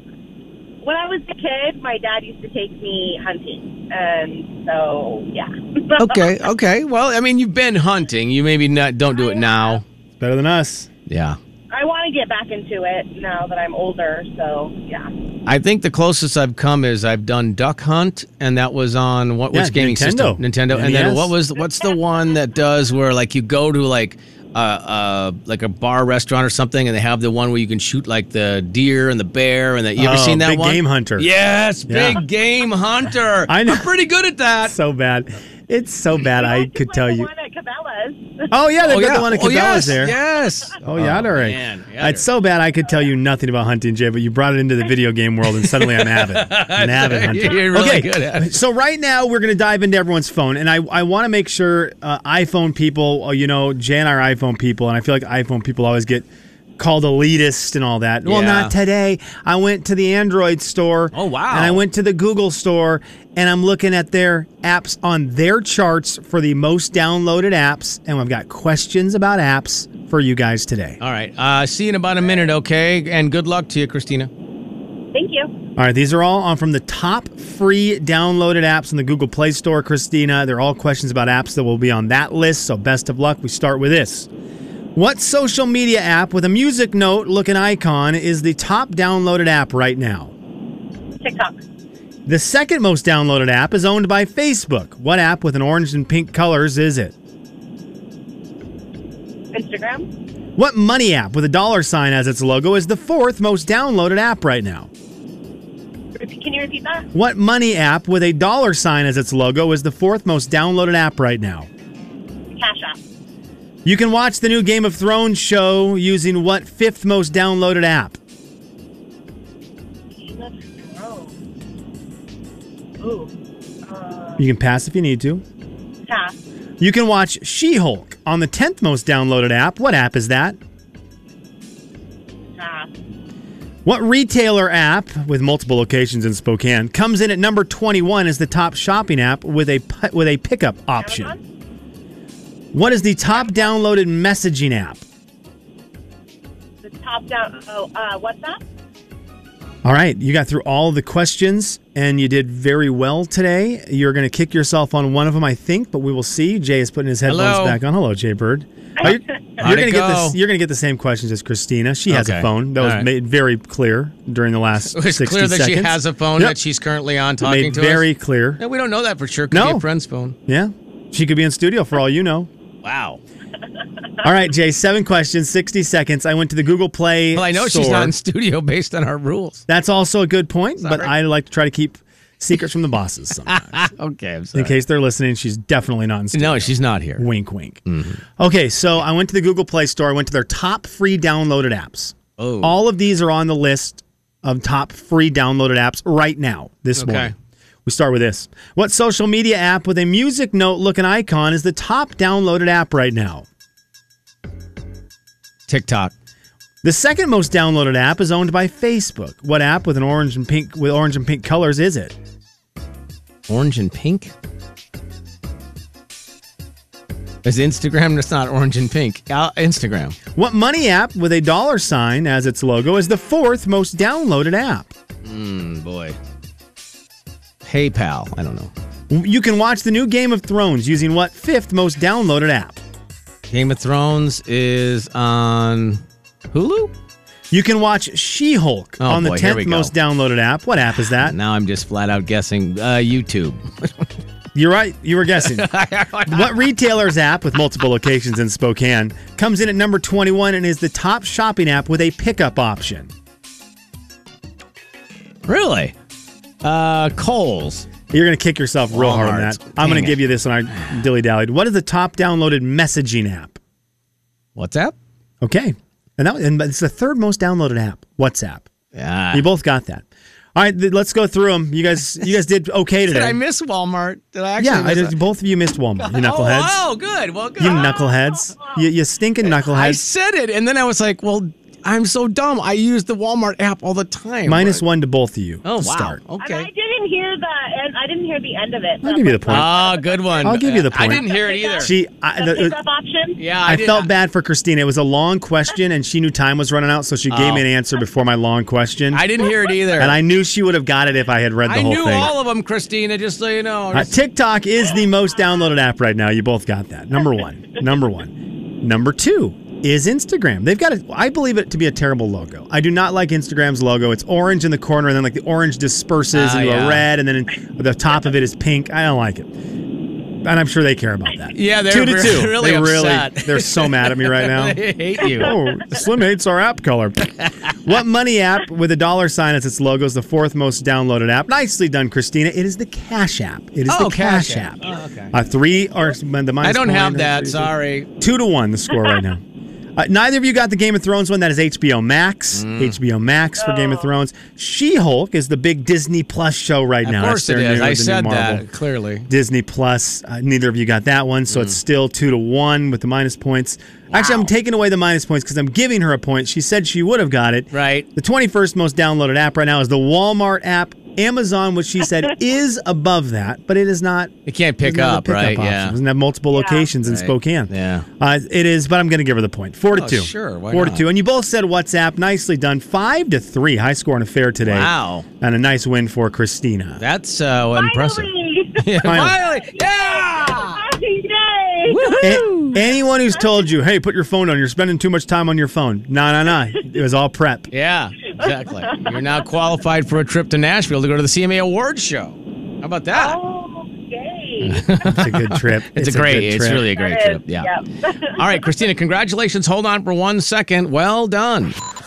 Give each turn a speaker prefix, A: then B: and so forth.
A: when I was a kid, my dad used to take me hunting, and so yeah.
B: Okay. Okay. Well, I mean, you've been hunting. You maybe not. Don't do it now.
C: It's better than us.
B: Yeah.
A: I want to get back into it now that I'm older. So yeah.
B: I think the closest I've come is I've done duck hunt, and that was on what was
C: Yeah,
B: gaming system?
C: Nintendo. E
B: Nintendo. And then
C: NES.
B: what was what's the one that does where like you go to like uh, uh like a bar restaurant or something, and they have the one where you can shoot like the deer and the bear, and that you ever
C: Oh,
B: seen that
C: Big
B: one?
C: Game Hunter.
B: Yes,
C: Yeah.
B: big game hunter.
C: I know.
B: I'm pretty good at that.
C: So bad. It's so bad.
A: You
C: I
A: have to
C: could
A: play
C: tell
A: the
C: you.
A: One at Cabela's.
C: Oh yeah, they've
B: oh,
C: got
B: yeah.
C: the one at
B: oh,
C: Cabela's
B: yes,
C: there.
B: Yes.
C: Oh yeah, all right.
B: man, yadder.
C: it's so bad I could tell you nothing about hunting, Jay, but you brought it into the video game world, and suddenly I'm avid. An avid hunter.
B: You're really
C: okay,
B: good at it.
C: so right now we're going to dive into everyone's phone, and I, I want to make sure uh, iPhone people, uh, you know, Jay and I are iPhone people, and I feel like iPhone people always get called elitist and all that. Well,
B: Yeah.
C: not today. I went to the Android store.
B: Oh, wow.
C: And I went to the Google store, and I'm looking at their apps on their charts for the most downloaded apps, and I've got questions about apps for you guys today.
B: All right. Uh, see you in about a minute, okay? And good luck to you, Christina.
A: Thank you.
C: All right, these are all on from the top free downloaded apps in the Google Play Store, Christina. They're all questions about apps that will be on that list. So best of luck. We start with this. What social media app with a music note looking icon is the top downloaded app right now?
A: TikTok.
C: The second most downloaded app is owned by Facebook. What app with an orange and pink colors is it?
A: Instagram.
C: What money app with a dollar sign as its logo is the fourth most downloaded app right now?
A: Repeat- Can you repeat that?
C: What money app with a dollar sign as its logo is the fourth most downloaded app right now?
A: Cash App.
C: You can watch the new Game of Thrones show using what fifth most downloaded app?
A: Ooh. Uh,
C: You can pass if you need to.
A: pass.
C: You can watch She Hulk on the 10th most downloaded app. What app is that?
A: Pass.
C: What retailer app with multiple locations in Spokane comes in at number 21 as the top shopping app with a pu- with a pickup option? What is the top downloaded messaging app?
A: The top down. Oh, uh, WhatsApp.
C: All right, you got through all the questions and you did very well today. You're going to kick yourself on one of them, I think, but we will see. Jay is putting his headphones
B: Hello.
C: back on. Hello, Jay Bird. Are you,
B: How'd
C: are
B: it
C: going to get
B: go?
C: this. You're going to get the same questions as Christina. She has a
B: Okay.
C: phone. That was
B: All right.
C: made very clear during the last.
B: It was
C: 60
B: clear that she
C: seconds.
B: has a phone
C: Yep.
B: that she's currently on talking
C: made
B: to
C: very
B: us.
C: clear.
B: No, we don't know that for sure. Could
C: No.
B: be a friend's phone.
C: Yeah, she could be in studio for all you know.
B: Wow.
C: All right, Jay. Seven questions, sixty seconds. I went to the Google Play.
B: Well, I know she's
C: store.
B: not in studio based on our rules.
C: That's also a good point, but
B: right.
C: I like to try to keep secrets from the bosses sometimes.
B: okay, I'm sorry.
C: in case they're listening, she's definitely not in studio.
B: No, she's not here.
C: Wink, wink.
B: Mm-hmm.
C: Okay, so I went to the Google Play Store. I went to their top free downloaded apps.
B: Oh.
C: All of these are on the list of top free downloaded apps right now, this
B: Okay.
C: morning. We start with this. What social media app with a music note looking icon is the top downloaded app right now?
B: TikTok.
C: The second most downloaded app is owned by Facebook. What app with an orange and pink with orange and pink colors is it?
B: Orange and pink? Is Instagram It's not orange and pink? Uh, Instagram.
C: What money app with a dollar sign as its logo is the fourth most downloaded app?
B: Mm, boy. PayPal. I don't know.
C: You can watch the new Game of Thrones using what fifth most downloaded app?
B: Game of Thrones is on Hulu?
C: You can watch She Hulk
B: Oh,
C: on the
B: boy, here we
C: 10th
B: go.
C: most downloaded app. What app is that?
B: Now I'm just flat out guessing. Uh, YouTube.
C: You're right. You were guessing. what retailer's app with multiple locations in Spokane comes in at number 21 and is the top shopping app with a pickup option?
B: Really? Uh, Coles.
C: You're going to kick yourself real hard on
B: Walmart.
C: that. I'm
B: Dang
C: going to
B: it.
C: give you this one. I dilly dallied. What is the top downloaded messaging app?
B: WhatsApp?
C: Okay. And, that, and it's the third most downloaded app, WhatsApp.
B: Yeah.
C: You both got that. All right, th- let's go through them. You guys, you guys did okay
B: Did I
C: today.
B: miss Walmart? Did I actually
C: Yeah, I
B: miss
C: just, both of you missed Walmart. You knuckleheads.
B: Oh, oh, good. Well, good.
C: You knuckleheads. You, you stinking
B: I
C: knuckleheads.
B: said it, and then I was like, well, I'm so dumb. I use the Walmart app all the time.
C: Minus one to both of you.
B: Oh, wow.
C: to Start.
A: I, I
B: Okay.
A: didn't hear the and I didn't hear the end of it.
C: I'll give you the point.
B: Ah, good one.
C: I'll give you the
B: I
C: point.
B: didn't hear it either.
C: She, I,
A: The
C: the, uh,
A: pickup option.
B: uh, yeah, I,
C: I,
B: did
C: felt
B: not-
C: bad for Christina. It was a long question, and she knew time was running out, so she gave me an answer before my long question.
B: Oh. I didn't hear it either.
C: and I knew she would have got it if I had read the
B: I
C: whole
B: knew
C: thing.
B: all of them, Christina. Just so you know.
C: Uh, TikTok is the most downloaded app right now. You both got that. Number one. Number one. Number two is Instagram. They've got a, I believe it to be a terrible logo. I do not like Instagram's logo. It's orange in the corner, and then like the orange disperses
B: Ah,
C: into
B: yeah.
C: a red, and then in, the top of it is pink. I don't like it. And I'm sure they care about that.
B: Yeah, they're
C: two to
B: re-
C: two.
B: really
C: they
B: upset.
C: really, they're so mad at me right now.
B: they hate you.
C: Oh, Slim hates our app color. what money app with a dollar sign as its logo is the fourth most downloaded app? Nicely done, Christina. It is the Cash app. It is
B: Oh,
C: the
B: Cash
C: Cash,
B: App.
C: app.
B: Oh, okay.
C: Uh, three are the minus
B: I don't
C: one
B: have
C: or
B: that.
C: three-
B: Sorry.
C: Two to one, the score right now. Uh, neither of you got the Game of Thrones one. That is HBO Max.
B: Mm.
C: HBO Max for
B: Oh.
C: Game of Thrones. She Hulk is the big Disney Plus show right now.
B: of course
C: That's
B: it
C: their
B: is.
C: new-
B: I
C: the new
B: said
C: Marvel.
B: that clearly.
C: Disney Plus. Uh, neither of you got that one, so it's
B: Mm-hmm.
C: still two to one with the minus points. Actually, I'm taking away the minus points because I'm giving her a point. She said she would have got it.
B: Right.
C: The 21st most downloaded app right now is the Walmart app. Amazon, which she said is above that, but it is not.
B: It can't pick
C: doesn't have a
B: up, right?
C: option.
B: Yeah.
C: doesn't have multiple locations in
B: Right.
C: Spokane.
B: Yeah.
C: uh, it is. But I'm going to give her the point. Four to
B: Oh,
C: two.
B: sure, why
C: Four
B: not?
C: to two. And you both said WhatsApp. Nicely done. Five to three. High score and a fair today.
B: Wow.
C: And a nice win for Christina.
B: That's uh, impressive.
A: Finally.
B: Yeah,
C: Finally.
B: Finally. Yeah.
A: Yay!
B: Woohoo.
C: And- Anyone who's told you, hey, put your phone on, you're spending too much time on your phone. No, no, no. It was all prep.
B: Yeah, exactly. You're now qualified for a trip to Nashville to go to the CMA Awards show. How about that?
A: Oh.
C: It's a good trip.
B: It's, a great,
C: good
B: it's
C: trip.
B: really a great trip. Yeah. All right, Christina, congratulations. Hold on for one second. Well done.